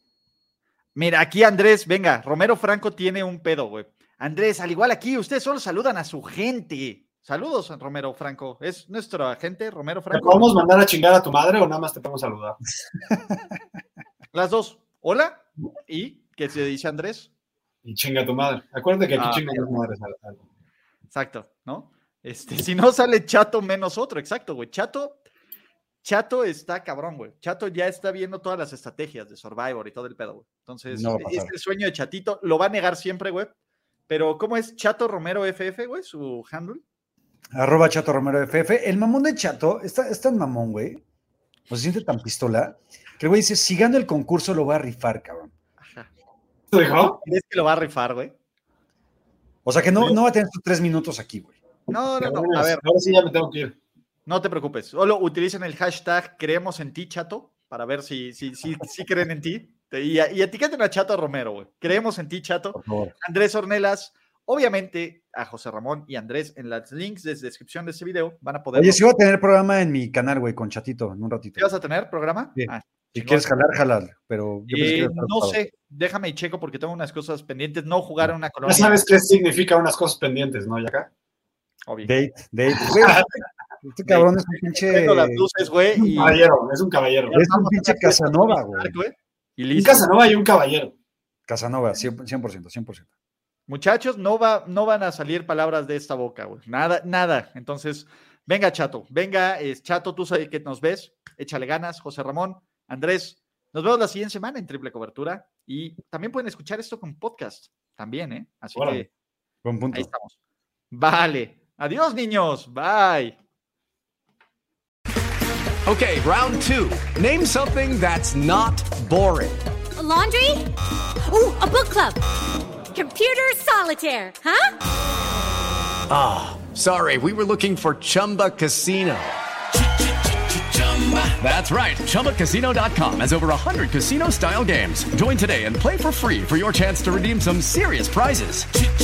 Mira, aquí Andrés, venga, Romero Franco tiene un pedo, güey. Andrés, al igual aquí, ustedes solo saludan a su gente. Saludos, Romero Franco. Es nuestro agente, Romero ¿Te Franco. podemos mandar a chingar a tu madre o nada más te podemos saludar? Las dos. Hola. ¿Y qué se dice Andrés? Y chinga a tu madre. Acuérdate que aquí Ah, chingan las madres. a- a- Exacto, ¿no? Este, si no sale Chato menos otro, exacto, güey. Chato, Chato está cabrón, güey. Chato ya está viendo todas las estrategias de Survivor y todo el pedo, güey. Entonces, No va a e- pasar. es el sueño de Chatito. Lo va a negar siempre, güey. Pero, ¿cómo es Chato Romero FF, güey? Su handle. Arroba Chato Romero FF. El mamón de Chato está, es tan mamón, güey. O se siente tan pistola. Que el güey dice, si gano el concurso lo voy a rifar, cabrón. ¿Te dijo? ¿Crees que lo va a rifar, güey? O sea que no, no va a tener sus tres minutos aquí, güey. No, no, no. A Cabrones, ver, Ahora sí ya me tengo que ir. no te preocupes. Solo utilicen el hashtag creemos en ti, Chato, para ver si, si, si, si creen en ti. Te- Y, y etiqueten a Chato Romero, güey. Creemos en ti, Chato. Por favor. Andrés Ornelas, obviamente a José Ramón y Andrés en las links de descripción de este video van a poder. Oye, si voy a tener programa en mi canal, güey, con Chatito, en un ratito. ¿Qué vas a tener programa? Sí. Ah, Si chingón. quieres jalar, jalar. Pero yo pensé que Eh, iba a estar no ocupado. sé, déjame y checo porque tengo unas cosas pendientes. No jugar en una Ya colonia. sabes qué significa unas cosas pendientes, ¿no, Yaka? obvio. Date, date. Güey, este cabrón es un pinche. Prendo las luces, güey, y- Caballero, es un caballero. Es un pinche Casanova, güey. Y Un listo. Casanova y un caballero. Casanova, 100%, 100%. 100%. Muchachos, no, va, no van a salir palabras de esta boca, güey. Nada, nada. Entonces, venga, Chato. Venga, es Chato, tú sabes que nos ves. Échale ganas, José Ramón, Andrés. Nos vemos la siguiente semana en Triple Cobertura. Y también pueden escuchar esto con podcast. También, ¿eh? Así Órale. Buen que punto. ahí estamos. Vale. Adiós, niños. Bye. Okay, round two. Name something that's not boring. A laundry? Ooh, a book club. Computer solitaire, huh? Ah, Sorry, we were looking for Chumba Casino. That's right. ChumbaCasino.com has over 100 casino style games. Join today and play for free for your chance to redeem some serious prizes.